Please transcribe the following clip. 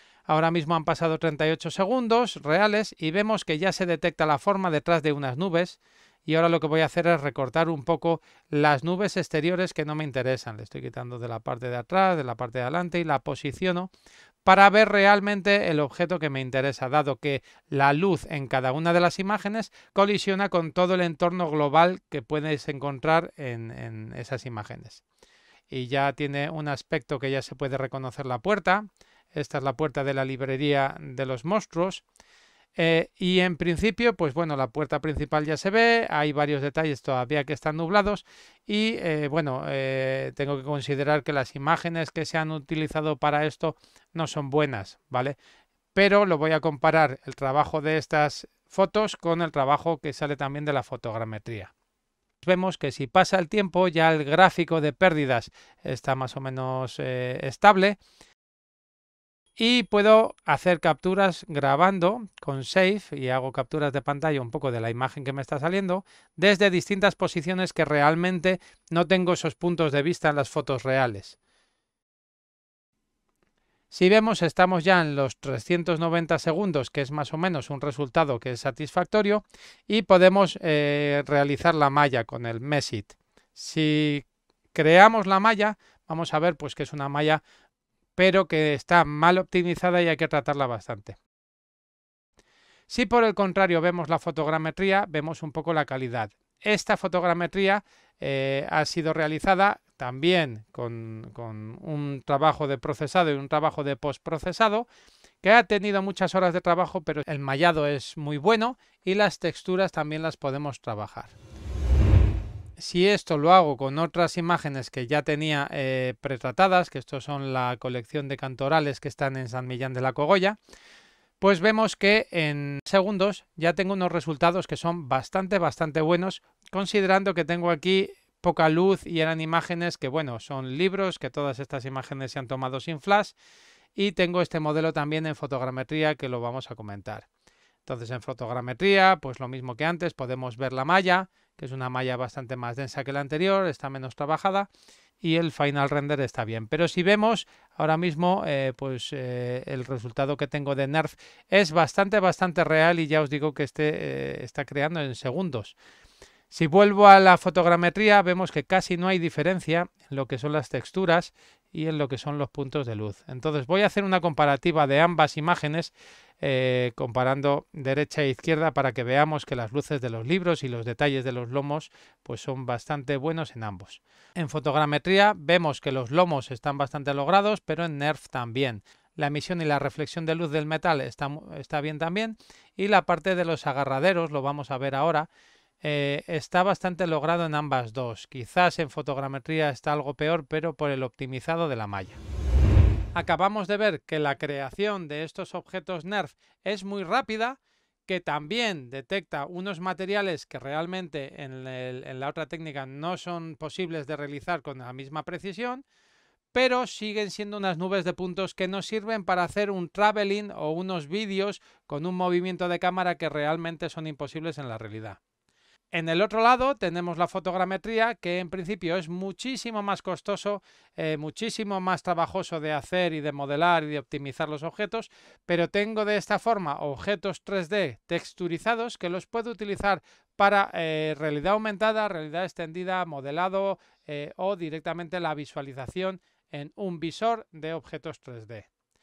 Ahora mismo han pasado 38 segundos reales y vemos que ya se detecta la forma detrás de unas nubes y ahora lo que voy a hacer es recortar un poco las nubes exteriores que no me interesan. Le estoy quitando de la parte de atrás, de la parte de adelante y la posiciono para ver realmente el objeto que me interesa, dado que la luz en cada una de las imágenes colisiona con todo el entorno global que puedes encontrar en, en esas imágenes. Y ya tiene un aspecto que ya se puede reconocer la puerta. Esta es la puerta de la librería de los monstruos. Eh, y en principio, pues bueno, la puerta principal ya se ve, hay varios detalles todavía que están nublados y eh, bueno, eh, tengo que considerar que las imágenes que se han utilizado para esto no son buenas, ¿vale? Pero lo voy a comparar el trabajo de estas fotos con el trabajo que sale también de la fotogrametría. Vemos que si pasa el tiempo ya el gráfico de pérdidas está más o menos estable y puedo hacer capturas grabando con Save y hago capturas de pantalla un poco de la imagen que me está saliendo desde distintas posiciones que realmente no tengo esos puntos de vista en las fotos reales. Si vemos estamos ya en los 390 segundos que es más o menos un resultado que es satisfactorio y podemos eh, realizar la malla con el Mesit. Si creamos la malla vamos a ver pues que es una malla pero que está mal optimizada y hay que tratarla bastante. Si por el contrario vemos la fotogrametría, vemos un poco la calidad. Esta fotogrametría eh, ha sido realizada también con, con, un trabajo de procesado y un trabajo de postprocesado que ha tenido muchas horas de trabajo, pero el mallado es muy bueno y las texturas también las podemos trabajar si esto lo hago con otras imágenes que ya tenía eh, pretratadas, que estos son la colección de cantorales que están en San Millán de la Cogolla, pues vemos que en segundos ya tengo unos resultados que son bastante, bastante buenos, considerando que tengo aquí poca luz y eran imágenes que, bueno, son libros, que todas estas imágenes se han tomado sin flash y tengo este modelo también en fotogrametría que lo vamos a comentar. Entonces en fotogrametría, pues lo mismo que antes, podemos ver la malla, que es una malla bastante más densa que la anterior, está menos trabajada y el final render está bien. Pero si vemos ahora mismo, eh, pues eh, el resultado que tengo de Nerf es bastante, bastante real y ya os digo que este eh, está creando en segundos. Si vuelvo a la fotogrametría, vemos que casi no hay diferencia en lo que son las texturas y en lo que son los puntos de luz. Entonces voy a hacer una comparativa de ambas imágenes eh, comparando derecha e izquierda para que veamos que las luces de los libros y los detalles de los lomos pues son bastante buenos en ambos. En fotogrametría vemos que los lomos están bastante logrados, pero en NERF también. La emisión y la reflexión de luz del metal está, está bien también y la parte de los agarraderos, lo vamos a ver ahora, eh, está bastante logrado en ambas dos. Quizás en fotogrametría está algo peor, pero por el optimizado de la malla acabamos de ver que la creación de estos objetos NERF es muy rápida, que también detecta unos materiales que realmente en, la otra técnica no son posibles de realizar con la misma precisión, pero siguen siendo unas nubes de puntos que nos sirven para hacer un traveling o unos vídeos con un movimiento de cámara que realmente son imposibles en la realidad. En el otro lado tenemos la fotogrametría, que en principio es muchísimo más costoso, eh, muchísimo más trabajoso de hacer y de modelar y de optimizar los objetos, pero tengo de esta forma objetos 3D texturizados que los puedo utilizar para eh, realidad aumentada, realidad extendida, modelado eh, o directamente la visualización en un visor de objetos 3D.